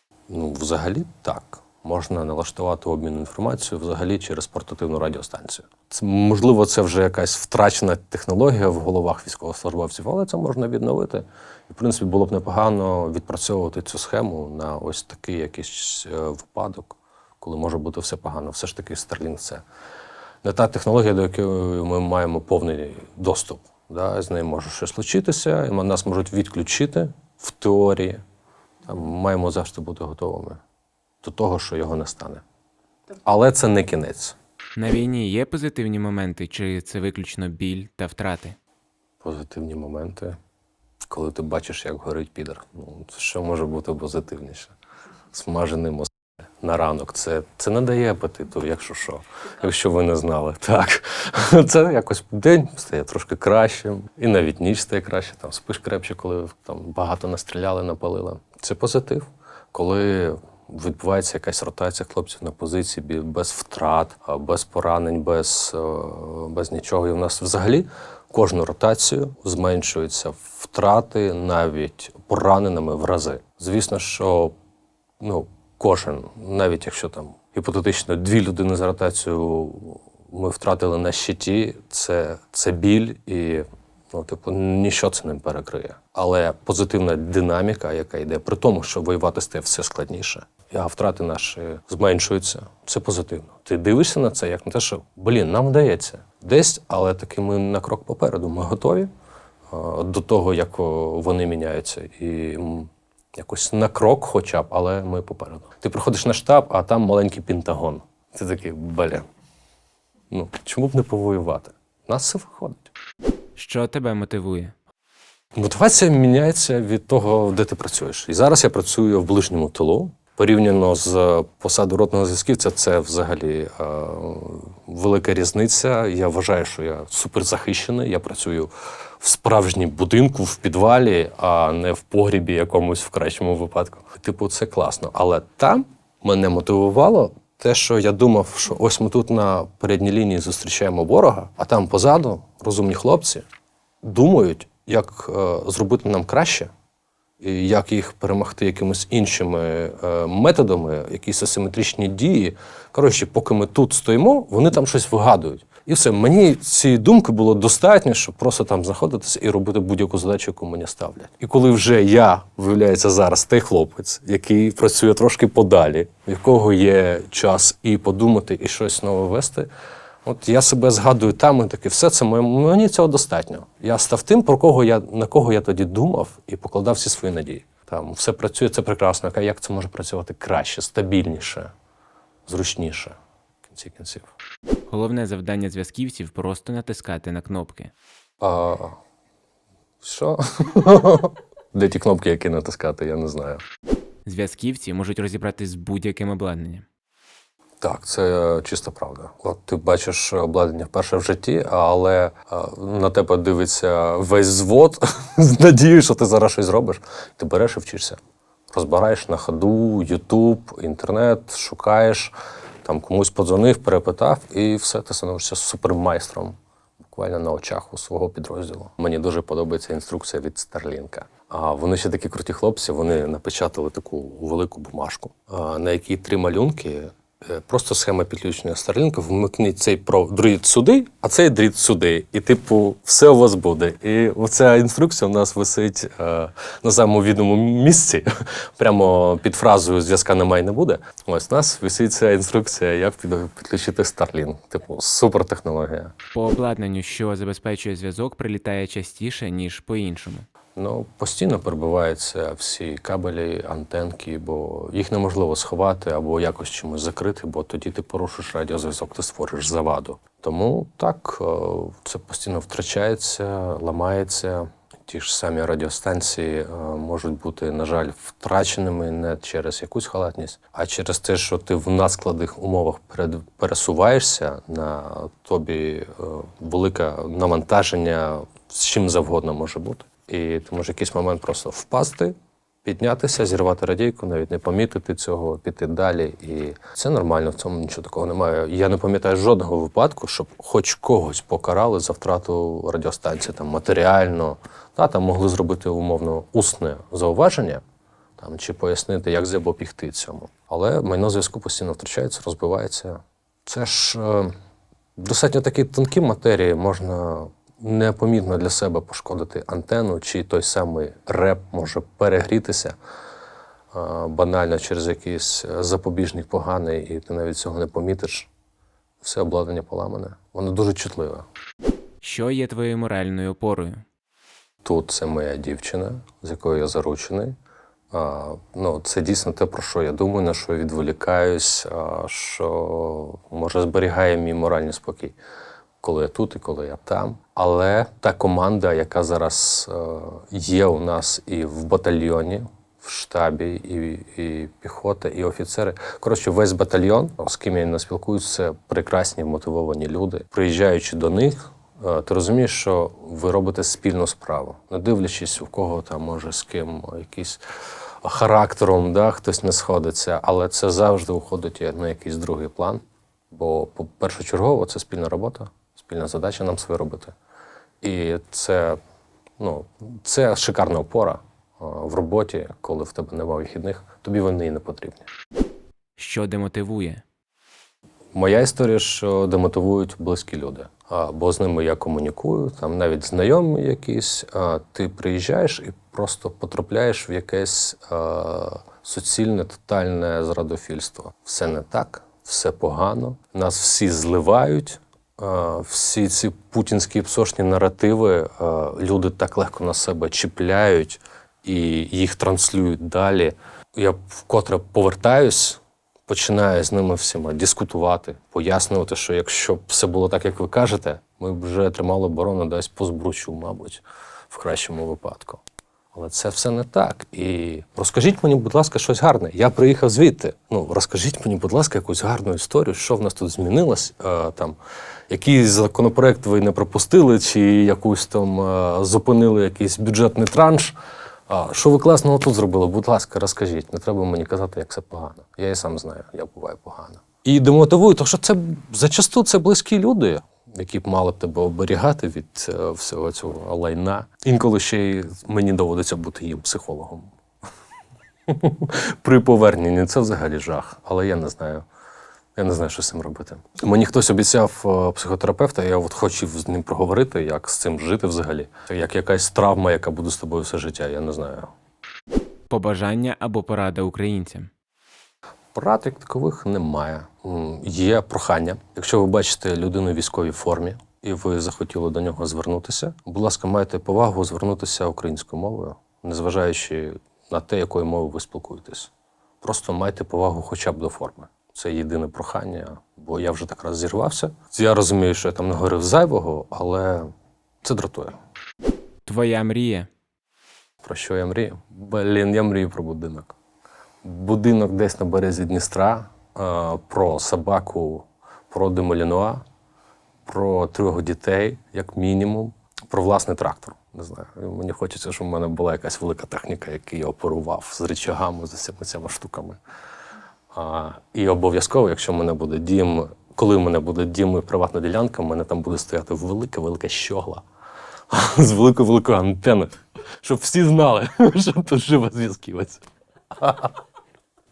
Ну, взагалі так. Можна налаштувати обмін інформацією взагалі через портативну радіостанцію. Це, можливо, це вже якась втрачена технологія в головах військовослужбовців, але це можна відновити. І, в принципі, було б непогано відпрацьовувати цю схему на ось такий якийсь е, випадок, коли може бути все погано. Все ж таки, Starlink – це не та технологія, до якої ми маємо повний доступ. Да? З нею може щось случитися, і нас можуть відключити в теорії. Там маємо завжди бути готовими до того, що його не стане. Але це не кінець. На війні є позитивні моменти, чи це виключно біль та втрати? Позитивні моменти, коли ти бачиш, як горить підер. Ну, що може бути позитивніше? Смажений мос на ранок. Це, це не дає апетиту, якщо що, якщо ви не знали. Так. Це якось день стає трошки кращим, і навіть ніч стає краще. Там спиш крепче, коли там багато настріляли, напалили. Це позитив. Коли відбувається якась ротація хлопців на позиції без втрат, без поранень, без, без нічого. І в нас взагалі кожну ротацію зменшуються втрати навіть пораненими в рази. Звісно, що ну, кожен, навіть якщо там гіпотетично дві людини з ротацією ми втратили на щиті, це, це біль і ну, типу, ніщо це не перекриє. Але позитивна динаміка, яка йде, при тому, що воювати стає все складніше, а втрати наші зменшуються. Це позитивно. Ти дивишся на це, як на те, що блін, нам вдається десь, але таки ми на крок попереду. Ми готові до того, як вони міняються. І якось на крок, хоча б, але ми попереду. Ти приходиш на штаб, а там маленький пентагон. Ти такий, бля. Ну, чому б не повоювати? У нас все виходить. Що тебе мотивує? Мотивація міняється від того, де ти працюєш. І зараз я працюю в ближньому тилу. Порівняно з посадою ротного зв'язківця, це взагалі е, велика різниця. Я вважаю, що я суперзахищений. Я працюю в справжнім будинку, в підвалі, а не в погрібі якомусь в кращому випадку. Типу, це класно. Але там мене мотивувало те, що я думав, що ось ми тут на передній лінії зустрічаємо ворога, а там позаду розумні хлопці думають, як е, зробити нам краще, як їх перемогти якимись іншими е, методами, якісь асиметричні дії. Коротше, поки ми тут стоїмо, вони там щось вигадують. І все, мені цієї думки було достатньо, щоб просто там знаходитися і робити будь-яку задачу, яку мені ставлять. І коли вже я, виявляється, зараз той хлопець, який працює трошки подалі, в якого є час і подумати, і щось нове вести. От я себе згадую там і таке, все це моє- мені цього достатньо. Я став тим, про кого я на кого я тоді думав і покладав всі свої надії. Там все працює, це прекрасно. А як це може працювати краще, стабільніше, зручніше в кінці кінців. Головне завдання зв'язківців просто натискати на кнопки. А, що? Де ті кнопки, які натискати, я не знаю. Зв'язківці можуть розібратись з будь-яким обладнанням. Так, це чиста правда. От ти бачиш обладнання вперше в житті, але е, на тебе дивиться весь звод з надією, що ти зараз щось зробиш. Ти береш і вчишся. Розбираєш на ходу, Ютуб, інтернет, шукаєш, там комусь подзвонив, перепитав, і все, ти становишся супермайстром буквально на очах у свого підрозділу. Мені дуже подобається інструкція від Старлінка. А вони ще такі круті хлопці. Вони напечатали таку велику бумажку, на якій три малюнки. Е, Просто схема підключення Старлінка, вмикніть цей про дріт сюди, а цей дріт сюди. І, типу, все у вас буде. І оця інструкція у нас висить е, на самому відному місці, прямо під фразою зв'язка немає не буде. Ось у нас висить ця інструкція, як підключити Starlink. Типу, супер технологія. По обладнанню, що забезпечує зв'язок, прилітає частіше, ніж по іншому. Ну, постійно перебуваються всі кабелі, антенки, бо їх неможливо сховати або якось чимось закрити, бо тоді ти порушиш радіозв'язок, ти створиш заваду. Тому так, е, це постійно втрачається, ламається. Ті ж самі радіостанції е, можуть бути, на жаль, втраченими не через якусь халатність, а через те, що ти в наскладних умовах пересуваєшся, на тобі е, велике навантаження з чим завгодно може бути. І ти можеш якийсь момент просто впасти, піднятися, зірвати радійку, навіть не помітити цього, піти далі. І це нормально, в цьому нічого такого немає. Я не пам'ятаю жодного випадку, щоб хоч когось покарали за втрату радіостанції там матеріально. Та, там могли зробити умовно усне зауваження там, чи пояснити, як запобігти цьому. Але майно зв'язку постійно втрачається, розбивається. Це ж е, достатньо такі тонкі матерії, можна непомітно для себе пошкодити антенну, чи той самий реп може перегрітися банально через якийсь е, запобіжник поганий, і ти навіть цього не помітиш. Все обладнання поламане. Воно дуже чутливе. Що є твоєю моральною опорою? Тут це моя дівчина, з якою я заручений. А, ну, це дійсно те, про що я думаю, на що я відволікаюсь, а, що може зберігає мій моральний спокій, коли я тут і коли я там. Але та команда, яка зараз е, є у нас і в батальйоні, в штабі, і, і піхота, і офіцери. Коротше, весь батальйон, з ким я не спілкуюся, це прекрасні мотивовані люди. Приїжджаючи до них, е, ти розумієш, що ви робите спільну справу, не дивлячись, у кого там може з ким якийсь характером, да, хтось не сходиться, але це завжди уходить на якийсь другий план. Бо по- першочергово це спільна робота, спільна задача нам своє робити. І це, ну, це шикарна опора в роботі, коли в тебе немає вихідних, тобі вони і не потрібні. Що демотивує? Моя історія, що демотивують близькі люди. Бо з ними я комунікую, там навіть знайомі якісь. А, ти приїжджаєш і просто потрапляєш в якесь а, суцільне, тотальне зрадофільство. Все не так, все погано. Нас всі зливають. А, Всі ці путінські псошні наративи люди так легко на себе чіпляють і їх транслюють далі. Я вкотре повертаюсь починаю з ними всіма дискутувати, пояснювати, що якщо б все було так, як ви кажете, ми б вже тримали оборону десь по збручу, мабуть, в кращому випадку. Але це все не так. І розкажіть мені, будь ласка, щось гарне. Я приїхав звідти. Ну, розкажіть мені, будь ласка, якусь гарну історію, що в нас тут змінилось, е, там, який законопроект ви не пропустили, чи якусь там е, зупинили якийсь бюджетний транш. А, що ви класного тут зробили? Будь ласка, розкажіть. Не треба мені казати, як це погано. Я і сам знаю, як буває погано. І демотивую, тому що це зачасту це близькі люди, які б мали б тебе оберігати від е, всього цього лайна. Інколи ще й мені доводиться бути їм психологом. При поверненні це взагалі жах, але я не знаю. Я не знаю, що з цим робити. Мені хтось обіцяв е, психотерапевта, я от хотів з ним проговорити, як з цим жити взагалі. Як якась травма, яка буде з тобою все життя, я не знаю. Побажання або порада українцям. Порад як такових немає. Є прохання. Якщо ви бачите людину в військовій формі і ви захотіли до нього звернутися, будь ласка, майте повагу звернутися українською мовою, незважаючи на те, якою мовою ви спілкуєтесь. Просто майте повагу хоча б до форми. Це єдине прохання, бо я вже так раз зірвався. Я розумію, що я там не говорив зайвого, але це дратує. Твоя мрія. Про що я мрію? Блін, я мрію про будинок. Будинок десь на березі Дністра, е, про собаку, про демолінуа, про трьох дітей, як мінімум, про власний трактор. Не знаю. Мені хочеться, щоб в мене була якась велика техніка, яку я оперував з речагами, з усіма цими штуками. А, і обов'язково, якщо в мене буде дім, коли в мене буде дім і приватна ділянка, в мене там буде стояти велика-велика щогла з великою великою антеною, щоб всі знали, що тут живе зв'язківець.